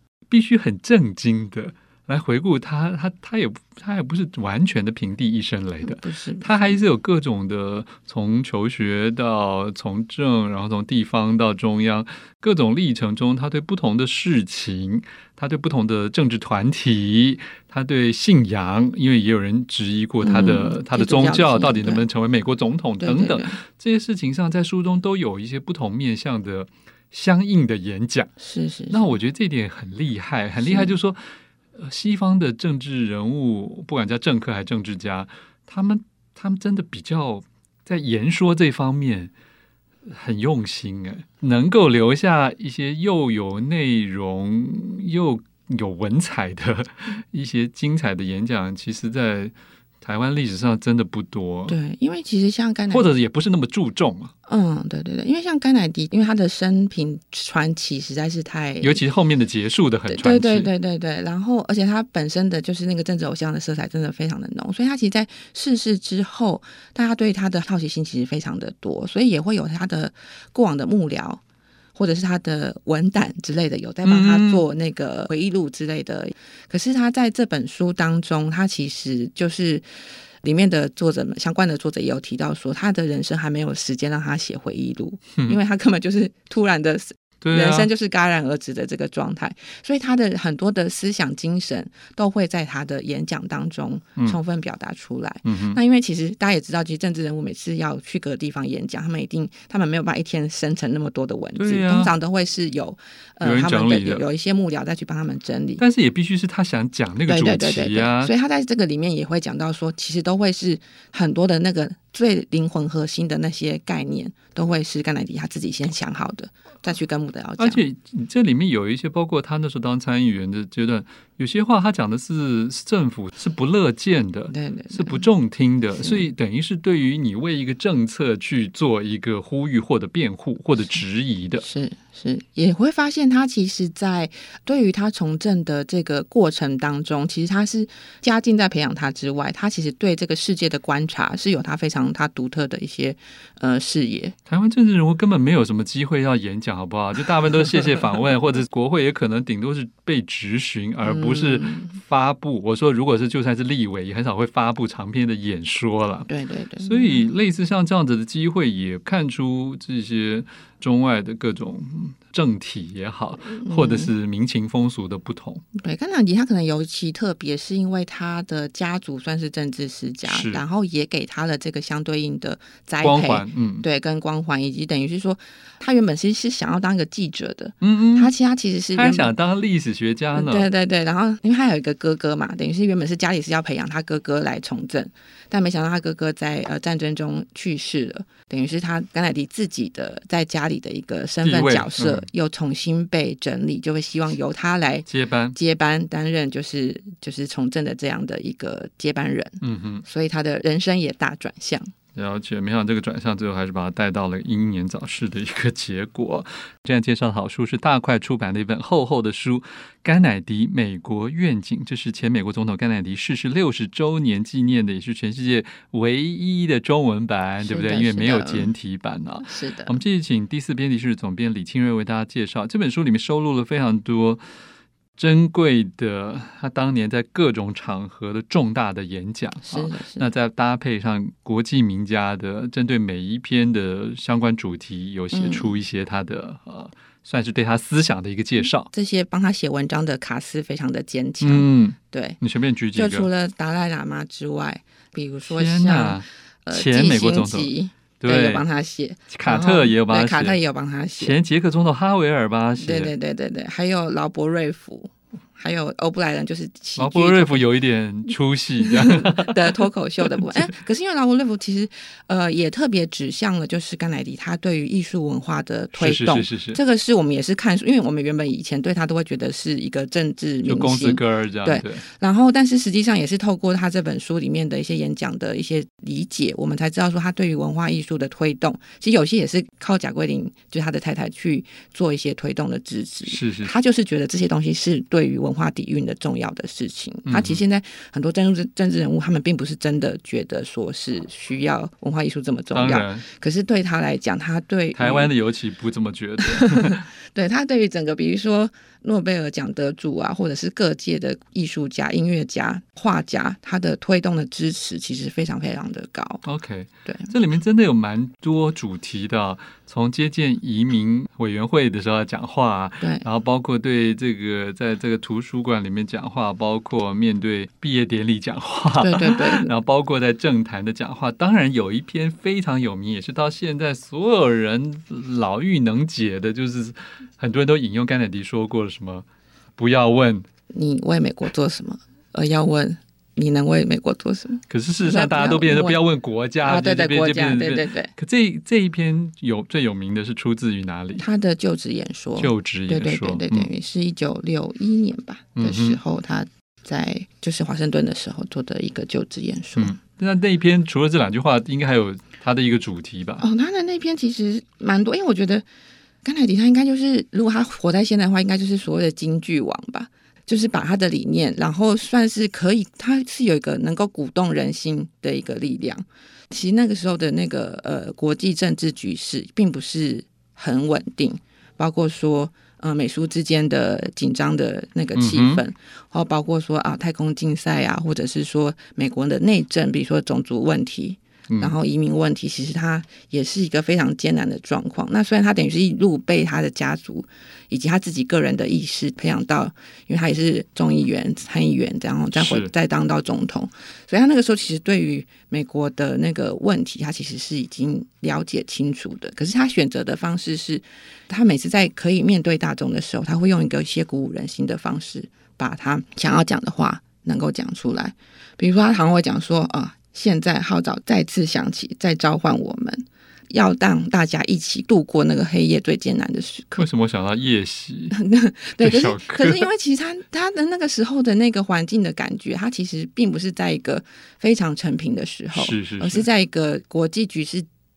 必须很震惊的来回顾他，他他也不他也不是完全的平地一声雷的，嗯不是他还是有各种的，从求学到从政，然后从地方到中央，各种历程中，他对不同的事情，他对不同的政治团体，他对信仰，因为也有人质疑过他的、嗯他的宗基督教教信仰到底能不能成为美国总统对等等，对对这些事情上，在书中都有一些不同面向的相应的演讲。是是。那我觉得这一点很厉害，很厉害，是就是说，呃西方的政治人物，不管叫政客还是政治家，他们他们真的比较在言说这方面很用心哎，能够留下一些又有内容又有文采的嗯 一些精彩的演讲，其实，在台湾历史上真的不多，对，因为其实像甘乃或者也不是那么注重啊。嗯，对对对，因为像甘乃迪，因为他的生平传奇实在是太尤其是后面的结束的很传对奇，对对对对，然后而且他本身的就是那个政治偶像的色彩真的非常的浓，所以他其实，在逝世之后，大家对他的好奇心其实非常的多，所以也会有他的过往的幕僚。或者是他的文胆之类的，有在帮他嗯做那个回忆录之类的。可是他在这本书当中，他其实就是里面的作者们相关的作者也有提到说，他的人生还没有时间让他写回忆录，嗯因为他根本就是突然的对啊人生就是戛然而止的这个状态，所以他的很多的思想精神都会在他的演讲当中嗯充分表达出来。嗯哼，那因为其实大家也知道，其实政治人物每次要去各个地方演讲，他们一定他们没有办法一天生成那么多的文字，对啊通常都会是有有呃人他们整的理的有一些幕僚再去帮他们整理。但是也必须是他想讲那个对主对对对题对，啊，所以他在这个里面也会讲到说，其实都会是很多的那个最灵魂核心的那些概念，都会是甘乃迪他自己先想好的，再去跟幕僚讲。而且这里面有一些，包括他那时候当参议员的阶段，有些话他讲的是是政府是不乐见的，对对对是不中听的，是所以等于是对于你为一个政策去做一个呼吁或者辩护或者质疑的。是是，也会发现他其实在，对于他从政的这个过程当中，其实他是家境在培养他之外，他其实对这个世界的观察是有他非常他独特的一些呃视野。台湾政治人物根本没有什么机会要演讲，好不好？就大部分都是谢谢访 问，或者国会也可能顶多是被质询，而不是嗯发布。我说，如果是就算是立委，也很少会发布长篇的演说了。对对对，所以类似像这样子的机会，也看出这些中外的各种嗯政体也好，或者是民情风俗的不同。对甘乃迪他可能尤其特别，是因为他的家族算是政治世家是，然后也给他了这个相对应的栽光培。环，嗯对，跟光环，以及等于是说，他原本是是想要当一个记者的，嗯嗯，他其实他其实是他还原本想当历史学家呢。对对对，然后因为他有一个哥哥嘛，等于是原本是家里是要培养他哥哥来从政，但没想到他哥哥在呃战争中去世了，等于是他甘乃迪自己的在家里的一个身地份位角色、嗯又重新被整理，就会希望由他来接班，接班担任就是就是从政的这样的一个接班人，嗯哼，所以他的人生也大转向。了解。没想到这个转向最后还是把他带到了英年早逝的一个结果。这样介绍的好书是大块出版的一本厚厚的书《甘乃迪美国愿景》，这是前美国总统甘乃迪逝世六十周年纪念的，也是全世界唯一的中文版，对不对？是因的为没有是的简体版啊。是的我，们继续请第四编辑室总编李清瑞为大家介绍这本书里面收录了非常多珍贵的他当年在各种场合的重大的演讲是啊。的，是那的，再搭配上国际名家的，针对每一篇的相关主题，有写出一些他的、嗯呃，算是对他思想的一个介绍。这些帮他写文章的卡斯非常的坚强，嗯，对。你随便举几就除个。了达赖喇嘛之外，比如说天像哪，呃前基美国辛总统吉对，对有，帮他写，卡然特后也有把对他卡特写，也有帮他写，前捷克总统哈维尔吧写，对对对对对，还有劳勃瑞福，还有欧布莱恩，就是喜劳勃剧瑞夫有一点出戏，这样的脱口秀的部 分。哎，可是因为劳勃瑞福其实呃也特别指向了就是甘乃迪他对于艺术文化的 推是是动，是是是，这个是我们也是看书，因为我们原本以前对他都会觉得是一个政治就明公子星，哥儿这样对对，然后，但是实际上也是透过他这本书里面的一些演讲的一些理解，我们才知道说他对于文化艺术的推动，其实有些也是靠贾桂林，就是他的太太去做一些推动的支持。是是是他就是觉得这些东西是对于文化底蕴的重要的事情。他其实现在很多政治政治人物，他们并不是真的觉得说是需要文化艺术这么重当要，然，可是对他来讲，他对于台湾的尤其不这么觉得。对他对于整个，比如说诺贝尔奖得主啊，或者是各界的艺术家、音乐家、画家，他的推动的支持其实非常非常的高。 OK，对，这里面真的有蛮多主题的啊，从接见移民委员会的时候讲话啊、 对然后包括对这个在这个图书馆里面讲话，包括面对毕业典礼讲话，对对对然后包括在政坛的讲话。当然有一篇非常有名，也是到现在所有人老妪能解的，就是很多人都引用甘乃迪说过了什么。不要问呃你为美国做什么？而要问你能为美国做什么？可是事实上，大家都变成那不要问国家，啊，对就对，是变国就家，变对成对对，可这这一篇有最有名的是出自于哪里？他的就职演说，就职哦对演对说，对对嗯对，于是一九六一年吧嗯的哼时候，他在就是华盛顿的时候做的一个就职演说。嗯，那那一篇除了这两句话，应该还有它的一个主题吧？哦，他的那篇其实蛮多，因为我觉得甘乃迪他应该就是，如果他活在现在的话，应该就是所谓的京剧王吧，就是把他的理念，然后算是可以，他是有一个能够鼓动人心的一个力量。其实那个时候的那个呃国际政治局势并不是很稳定，包括说。呃，美苏之间的紧张的那个气嗯哼氛，然后包括说啊，太空竞赛啊，或者是说美国的内政，比如说种族问题，嗯然后移民问题，其实它也是一个非常艰难的状况。那虽然他等于是一路被他的家族以及他自己个人的意识培养到，因为他也是众议员、参议员，然后再回是再当到总统，所以他那个时候其实对于美国的那个问题，他其实是已经了解清楚的。可是他选择的方式是，他每次在可以面对大众的时候，他会用一个一些鼓舞人心的方式，把他想要讲的话能够讲出来。比如说，他常会讲说啊、现在号召再次响起，再召唤我们，要让大家一起度过那个黑夜最艰难的时刻为。什么我想到夜 袭？对，可小是哥可是因为其实他他的那个时候的那个环境的感觉，他其实并不是在一个非常成平的时候，是是是而哦是在一个国际局势